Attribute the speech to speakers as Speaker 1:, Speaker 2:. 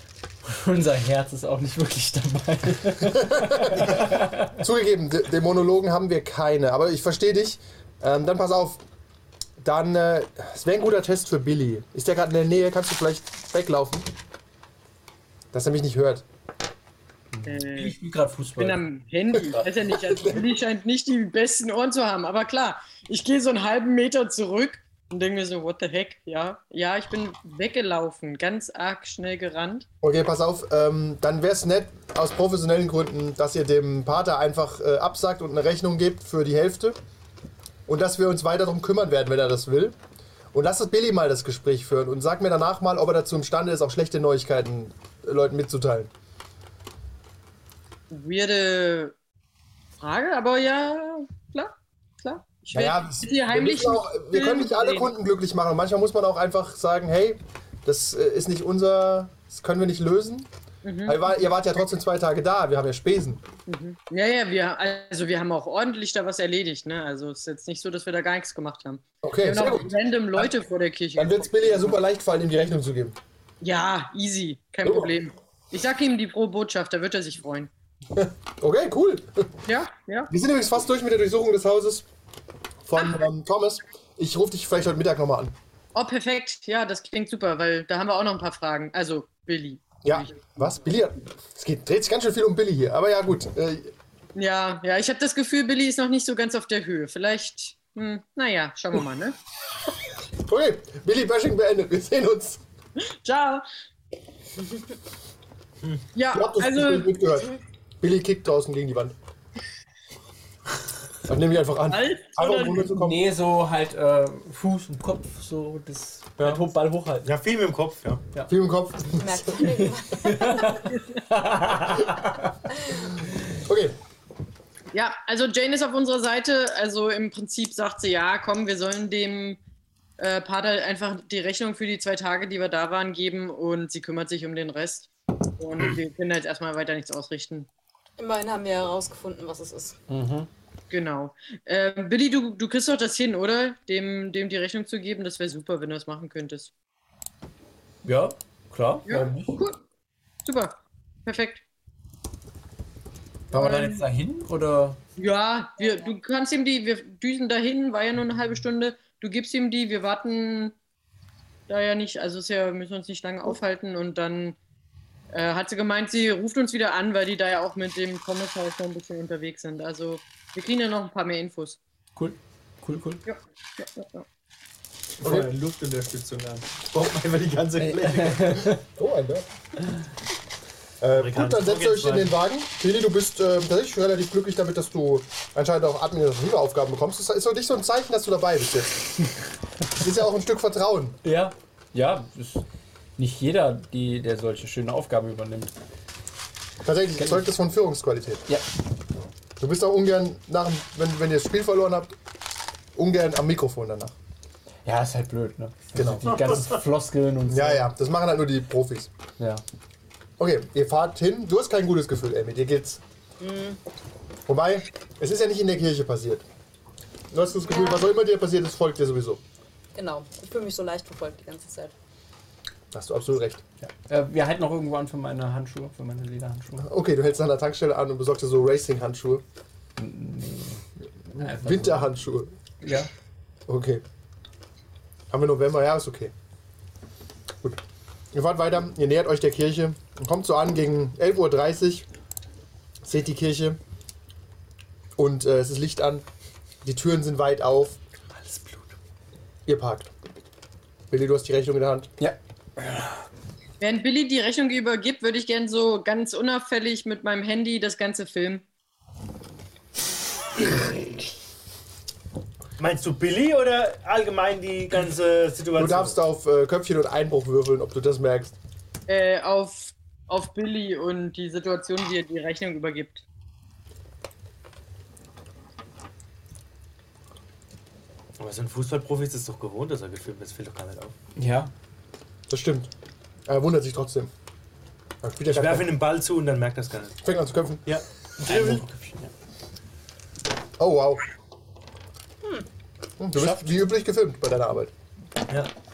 Speaker 1: Unser Herz ist auch nicht wirklich dabei.
Speaker 2: Zugegeben, de- den Monologen haben wir keine, aber ich verstehe dich. Ähm, dann pass auf. Dann, äh, es wäre ein guter Test für Billy. Ist der gerade in der Nähe? Kannst du vielleicht weglaufen? Dass er mich nicht hört.
Speaker 3: Äh,
Speaker 1: Ich bin gerade
Speaker 3: Ich bin
Speaker 1: Fußball.
Speaker 3: am Handy, ich weiß ja nicht. Also Billy scheint nicht die besten Ohren zu haben, aber klar, ich gehe so einen halben Meter zurück und denke mir so, what the heck, ja. Ja, ich bin weggelaufen, ganz arg schnell gerannt.
Speaker 2: Okay, pass auf. Ähm, dann wäre es nett, aus professionellen Gründen, dass ihr dem Pater einfach äh, absagt und eine Rechnung gebt für die Hälfte. Und dass wir uns weiter darum kümmern werden, wenn er das will. Und lass das Billy mal das Gespräch führen und sag mir danach mal, ob er dazu imstande ist, auch schlechte Neuigkeiten äh, Leuten mitzuteilen.
Speaker 3: Weirde Frage, aber ja, klar, klar. Ich werde
Speaker 2: Naja,
Speaker 3: mit
Speaker 2: es-
Speaker 3: dir
Speaker 2: wir,
Speaker 3: heimlich
Speaker 2: müssen auch,
Speaker 3: einen
Speaker 2: wir können
Speaker 3: Film
Speaker 2: nicht alle
Speaker 3: sehen.
Speaker 2: Kunden glücklich machen. Und manchmal muss man auch einfach sagen, hey, das äh, ist nicht unser, das können wir nicht lösen.
Speaker 3: Mhm.
Speaker 2: Weil ihr wart- ihr wart ja trotzdem zwei Tage da, wir haben ja Spesen.
Speaker 3: Ja, ja, wir, also wir haben auch ordentlich da was erledigt, ne? Also es ist jetzt nicht so, dass wir da gar nichts gemacht haben.
Speaker 2: Okay,
Speaker 3: Wir haben
Speaker 2: sehr
Speaker 3: auch
Speaker 2: gut.
Speaker 3: random Leute vor der Kirche.
Speaker 2: Dann wird es Billy ja super leicht fallen, ihm die Rechnung zu geben.
Speaker 3: Ja, easy, kein
Speaker 2: Super.
Speaker 3: Problem. Ich sag ihm die Pro-Botschaft, da wird er sich freuen.
Speaker 2: Okay, cool.
Speaker 3: Ja, ja.
Speaker 2: Wir sind übrigens fast durch mit der Durchsuchung des Hauses von
Speaker 3: Ah.
Speaker 2: ähm, Thomas. Ich rufe dich vielleicht heute Mittag nochmal an.
Speaker 3: Oh, perfekt. Ja, das klingt super, weil da haben wir auch noch ein paar Fragen. Also, Billy.
Speaker 2: Ja, was? Billy? hat- Es geht, dreht sich ganz schön viel um Billy hier. Aber ja, gut. Äh,
Speaker 3: Ja, ja, ich habe das Gefühl, Billy ist noch nicht so ganz auf der Höhe. Vielleicht, hm, naja, schauen wir mal, ne?
Speaker 2: okay, Billy Bashing beendet. Wir sehen uns.
Speaker 3: Ciao. Ja,
Speaker 2: Ich hab das Gespräch
Speaker 3: also,
Speaker 2: mitgehört. Billy kickt draußen gegen die Wand. Dann nehme ich einfach an.
Speaker 3: Alt
Speaker 2: Einfach
Speaker 3: Halt oder
Speaker 2: um runterzukommen.
Speaker 1: Nee, so halt äh, Fuß und Kopf, so das
Speaker 4: Ja.
Speaker 1: halt hoch- Ball hochhalten.
Speaker 4: Ja, viel mit dem Kopf, ja.
Speaker 2: Viel im Kopf.
Speaker 5: Merkt man nicht.
Speaker 2: Okay.
Speaker 3: ja, also Jane ist auf unserer Seite. Also im Prinzip sagt sie, ja, komm, wir sollen dem äh, Pater einfach die Rechnung für die zwei Tage, die wir da waren, geben und sie kümmert sich um den Rest. Und wir können jetzt erstmal weiter nichts ausrichten.
Speaker 5: Immerhin haben wir herausgefunden, was es ist.
Speaker 3: Genau. Ähm, Billy, du, du kriegst doch das hin, oder? Dem, dem die Rechnung zu geben, das wäre super, wenn du das machen könntest.
Speaker 1: Ja, klar.
Speaker 3: Ja,
Speaker 1: Warum nicht?
Speaker 3: cool. Super. Perfekt.
Speaker 1: Fahren wir dann jetzt dahin oder?
Speaker 3: Ja, wir, du kannst ihm die, wir düsen dahin, war ja nur eine halbe Stunde. Du gibst ihm die, wir warten da ja nicht, also ist ja, müssen uns nicht lange aufhalten und dann äh, hat sie gemeint, sie ruft uns wieder an, weil die da ja auch mit dem Kommissar schon ein bisschen unterwegs sind. Also wir kriegen ja noch ein paar mehr Infos.
Speaker 1: Cool, cool, cool.
Speaker 4: Von der Luftunterstützung an. Braucht man einfach die ganze Fläche.
Speaker 2: Oh, ein Berg. äh,
Speaker 4: Amerikanische
Speaker 2: Gut, dann setzt ihr euch in den Wagen. Billy, du bist äh, tatsächlich relativ glücklich damit, dass du anscheinend auch administrative Aufgaben bekommst. Das ist doch nicht so ein Zeichen, dass du dabei bist jetzt. Das ist ja auch ein Stück Vertrauen.
Speaker 1: Ja, ja, ist nicht jeder, die, der solche schönen Aufgaben übernimmt.
Speaker 2: Tatsächlich zeugt das von Führungsqualität.
Speaker 1: Ja.
Speaker 2: Du bist auch ungern, nach, dem- wenn, wenn ihr das Spiel verloren habt, ungern am Mikrofon danach.
Speaker 1: Ja, ist halt blöd, ne?
Speaker 2: Genau.
Speaker 1: Also die ganzen Floskeln und so.
Speaker 2: Ja, ja, das machen halt nur die Profis.
Speaker 1: ja.
Speaker 2: Okay, ihr fahrt hin. Du hast kein gutes Gefühl, Amy. Dir geht's. Wobei, es ist ja nicht in der Kirche passiert. Du hast das Gefühl, was auch immer dir passiert ist, folgt dir sowieso.
Speaker 5: Genau. Ich fühle mich so leicht verfolgt die ganze Zeit.
Speaker 2: Da hast du absolut recht.
Speaker 1: Äh, wir halten noch irgendwo an für meine Handschuhe, für meine Lederhandschuhe.
Speaker 2: Okay, du hältst an der Tankstelle an und besorgst dir so Racing-Handschuhe.
Speaker 1: Einfach
Speaker 2: Winterhandschuhe.
Speaker 1: so. Ja.
Speaker 2: Okay. Haben wir November? Ja, ist okay. Gut. Ihr fahrt weiter, ihr nähert euch der Kirche. Kommt so an gegen 11.30 Uhr. Seht die Kirche. Und äh, es ist Licht an. Die Türen sind weit auf.
Speaker 4: Alles Blut.
Speaker 2: Ihr parkt. Billy, du hast die Rechnung in der Hand.
Speaker 1: Ja.
Speaker 3: Während Billy die Rechnung übergibt, würde ich gern so ganz unauffällig mit meinem Handy das ganze Film.
Speaker 4: Meinst du Billy oder allgemein die ganze Situation?
Speaker 2: Du darfst auf äh, Köpfchen und Einbruch würfeln, ob du das merkst.
Speaker 3: Äh, auf, auf Billy und die Situation, wie er die Rechnung übergibt.
Speaker 4: Aber so ein Fußballprofi ist es doch gewohnt, dass er gefilmt wird. Das fällt doch gar nicht auf.
Speaker 1: Ja.
Speaker 2: Das stimmt. Er wundert sich trotzdem. Er spielt ja
Speaker 4: Ich
Speaker 2: gar
Speaker 4: werfe ihm
Speaker 2: keinen-
Speaker 4: den Ball zu und dann merkt das gar nicht.
Speaker 2: Fängt an zu köpfen.
Speaker 4: Ja.
Speaker 2: Oh wow. Hm, Du bist wie üblich gefilmt bei deiner Arbeit.
Speaker 4: ja.